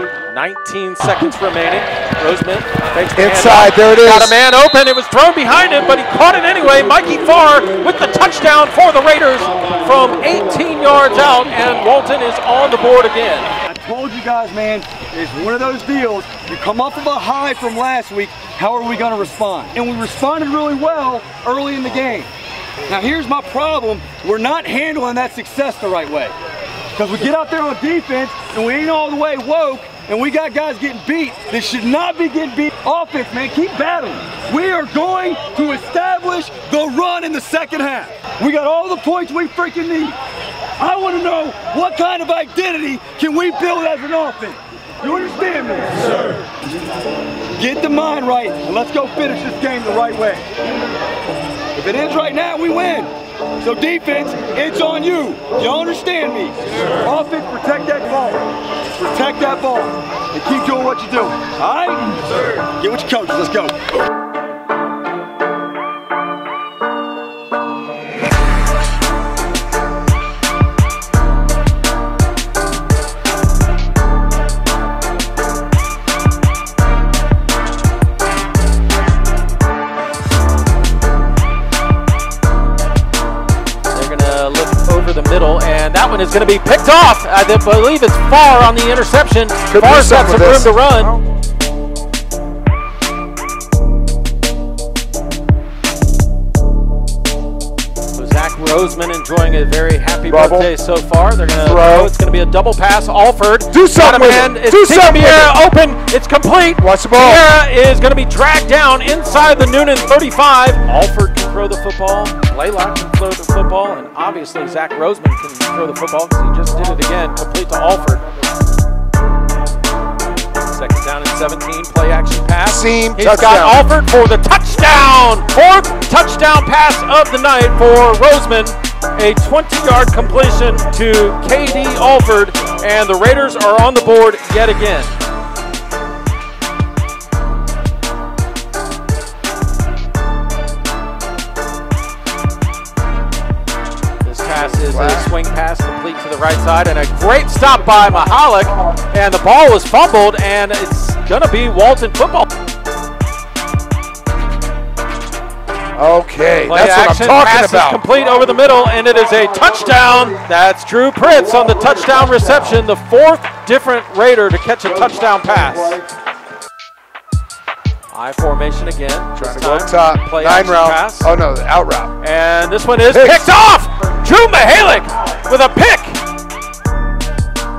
19 seconds remaining. Roseman takes the Inside, handoff. there it is. Got a man open. It was thrown behind him, but he caught it anyway. Mikey Farr with the touchdown for the Raiders from 18 yards out, and Walton is on the board again. I told you guys, man, it's one of those deals. You come off of a high from last week. How are we going to respond? And we responded really well early in the game. Now, here's my problem. We're not handling that success the right way. Because we get out there on defense and we ain't all the way woke and we got guys getting beat that should not be getting beat. Offense, man, keep battling. We are going to establish the run in the second half. We got all the points we freaking need. I want to know what kind of identity can we build as an offense? You understand me? Sir. Get the mind right and let's go finish this game the right way. If it ends right now, we win. So defense, it's on you. Y'all understand me? Offense, protect that ball. Protect that ball. And keep doing what you do. All right? Get with your coaches. Let's go. Going to be picked off. I believe it's far on the interception. Could do Farr's got something some room this. to run. So Zach Roseman enjoying a very happy Bubble. birthday so far. They're going to Throw. throw. It's going to be a double pass. Alford. Do something with man. it. It's Do something with Vieira open. It's complete. Watch the ball. Vieira is going to be dragged down inside the Newnan 35. Alford can throw the football. Blaylock can throw the football. And obviously, Zach Roseman can throw the football because he just did it again. Complete to Alford. Second down and 17. Play action pass. Seam, He's touchdown. got Alford for the touchdown. Fourth touchdown pass of the night for Roseman. A 20-yard completion to KD Alford, and the Raiders are on the board yet again. Is a swing pass complete to the right side, and a great stop by Mahalik, and the ball was fumbled, and it's gonna be Walton football. Okay, Play that's what I'm talking about. complete over the middle, and it is a touchdown. That's Drew Pritz on the touchdown reception, the fourth different Raider to catch a touchdown pass. I formation again. Trying to go up top. Play Nine route. pass. Oh no, the out route. And this one is Pick. picked off. Drew Mahalik with a pick.